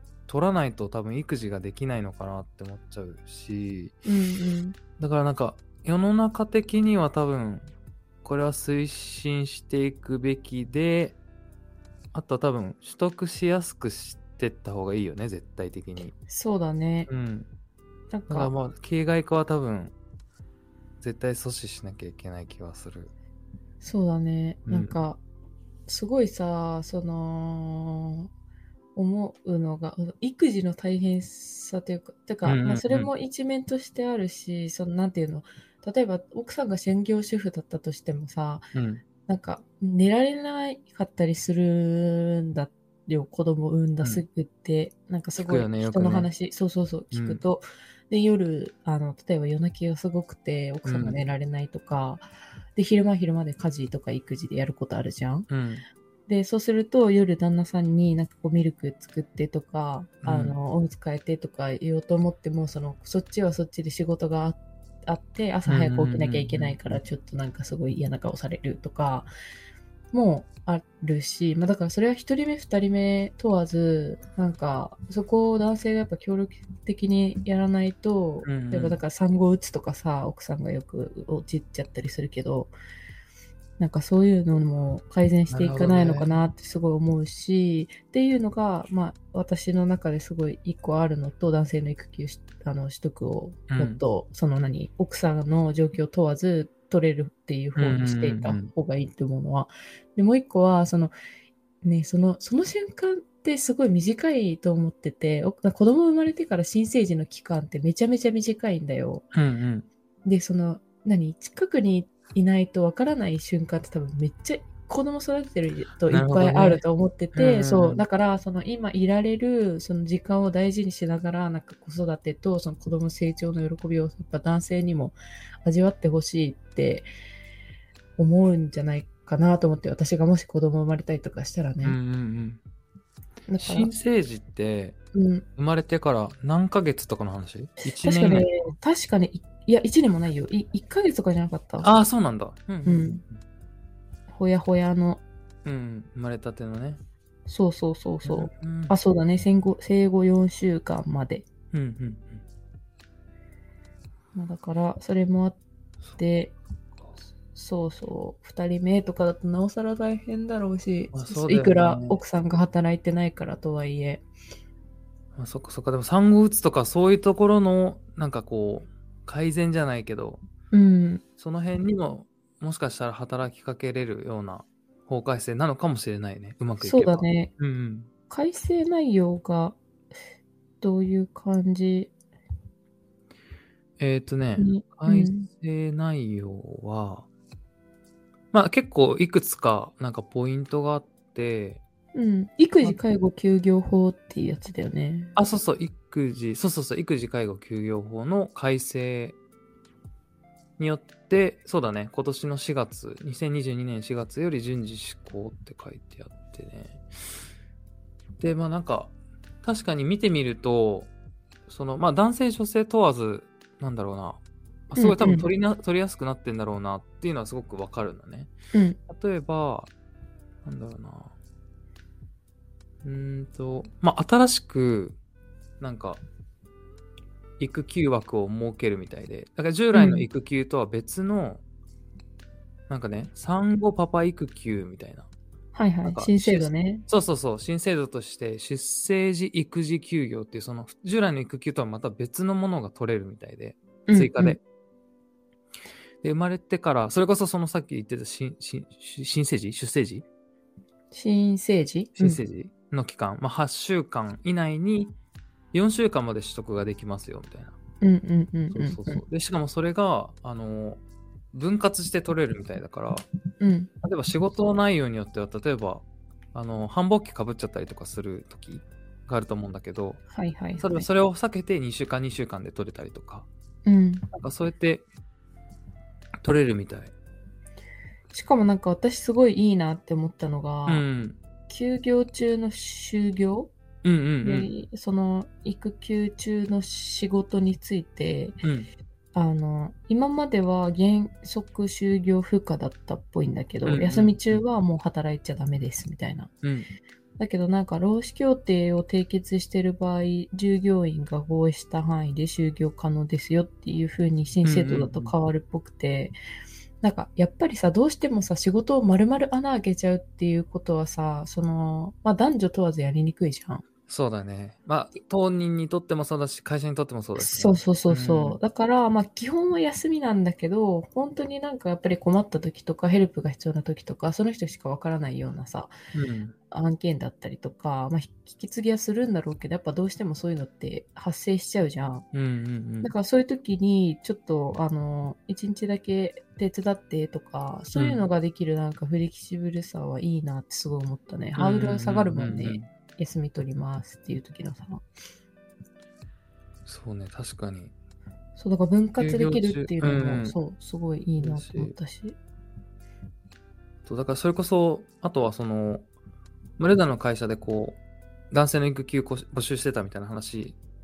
取らないと多分育児ができないのかなって思っちゃうしうんだからなんか世の中的には多分これは推進していくべきであとは多分取得しやすくしてった方がいいよね絶対的に。そうだね。うん、なんだからか、まあ形骸化は多分絶対阻止しなきゃいけない気はする。そうだね。うんなんか、すごいさ、その、思うのが、育児の大変さというか、てか、うんうんうんまあ、それも一面としてあるし、その、なんていうの、例えば奥さんが専業主婦だったとしてもさ、うん、なんか、寝られなかったりするんだよ、子供産んだすぐって、なんかすご聞くいよねよく人ねの話、そうそうそう、聞くと、で、夜、あの、例えば夜泣きがすごくて、奥さんが寝られないとか、で、昼間昼間で家事とか育児でやることあるじゃん。うん、で、そうすると、夜旦那さんになんかこうミルク作ってとか、うんあの、おむつ替えてとか言おうと思っても、その、そっちはそっちで仕事がああって、朝早く起きなきゃいけないかうんら、ちょっとなんかすごい嫌な顔されるとか、もあるし、まあだからそれは一人目二人目問わず、なんか、そこを男性がやっぱ協力的にやらないと、うんうん例えばだから産後打つとかさ、奥さんがよく陥っちゃったりするけど、なんかそういうのも改善していかないのかなってすごい思うし、っていうのが、まあ、私の中ですごい一個あるのと、男性の育休しあの取得をうんもっと、その何、奥さんの状況を問わず取れるっていう方にしていた方がいいって思うのは。で、もう一個は、その、ね、その、その瞬間ってすごい短いと思ってて、お子供生まれてから新生児の期間ってめちゃめちゃ短いんだよ。うん、うん、でその何近くにいないとわからない瞬間って多分めっちゃ子供育ててるといなるっほどぱねいあると思ってうんうて、んうんそうだからその今いられるその時間を大事にしながらなんか子育てとその子供成長の喜びをやっぱ男性にも味わってほしいって思うんじゃないかなと思って私がもし子供生まれたりとかしたらうね、ん、うんうだん。から新、生児ってうん、生まれてから何ヶ月とかの話 ?1 確かね年目。確かねいいや1年もないよい1ヶ月とかじゃなかったああ、そうなんだ。うんうんほやほやのうん。うん、生まれたてのね。そうそうそうそう、ん。あ、そうだね。生後生後4週間まで。うんうんうん。まあ、だから、それもあって、そうそう、2人目とかだとなおさら大変だろうし、まあそうだよねいくら奥さんが働いてないからとはいえ、あそっかそっか。でも産後うつとかそういうところの、なんかこう、改善じゃないけど、うん、その辺にも、もしかしたら働きかけれるような法改正なのかもしれないね。うまくいそうけば。だ。ね。うんうん。改正内容がどういう感じえっ、とね、に、改うん正内容は、まあ結構いくつかなんかポイントがあって、うん、育児介護休業法っていうやつだよね。あ、そうそう、育児、そうそうそう、育児介護休業法の改正によって、そうだね、今年の4月、2022年4月より順次施行って書いてあってね。で、まあなんか、確かに見てみると、その、まあ男性女性問わず、なんだろうな、あすごい多うんう分ん取りな、取りやすくなってんだろうなっていうのはすごくわかるのね。うん例えば、なんだろうな。うーんと、まあ、新しく、なんか、育休枠を設けるみたいで、だから従来のうん育休とは別の、なんかね、産後パパ育休みたいな。はいなはんいか新制度ねそうそうそう、新制度として、出生時育児休業っていう、その、従来の育休とはまた別のものが取れるみたいで、追加で。で、生まれてから、それこそそのさっき言ってた新新新新生児出生児新生児新生児の期間、まあ、8週間以内に4週間まで取得ができますよみたいな。うんうんうんうんそうそうそうでしかもそれがあの分割して取れるみたいだからうんうん例えば仕事内容によっては例えばあの繁忙期かぶっちゃったりとかする時があると思うんだけどはいはいはいそれはそれを避けて2週間2週間で取れたりとかうんなんかそうやって取れるみたい。しかもなんか私すごいいいなって思ったのが、うん休業中の就業、うんうんでその育休中の仕事についてうんうんあの今までは原則就業不可だったっぽいんだけど、うんうん休み中はもう働いちゃダメですみたいなうんだけどなんか労使協定を締結してる場合従業員が合意した範囲で就業可能ですよっていう風に新制度だと変わるっぽくて、なんかやっぱりさどうしてもさ仕事を丸々穴開けちゃうっていうことはさその、まあ、男女問わずやりにくいじゃん。そうだね。まあ、当人にとってもそうだし、会社にとってもそうだし、ね。そうそうそうそう、うんだからまあ基本は休みなんだけど本当になんかやっぱり困った時とかヘルプが必要な時とかその人しかわからないようなさうん案件だったりとか、まあ、引き継ぎはするんだろうけどやっぱどうしてもそういうのって発生しちゃうじゃん。うんうんだからそういう時にちょっとあの一日だけ手伝ってとかそういうのができるなんかフレキシブルさはいいなってすごい思ったね。うん。ハードルが下がるもんううううね。。休み取りますっていう時のさ。そうね、確かに。そうだから分割できるっていうの休業中うも、んそうすごいいいなと思ったし。そうだから、それこそ、あとはその、マルダの会社でこう、男性の育休こ募集してたみたいな話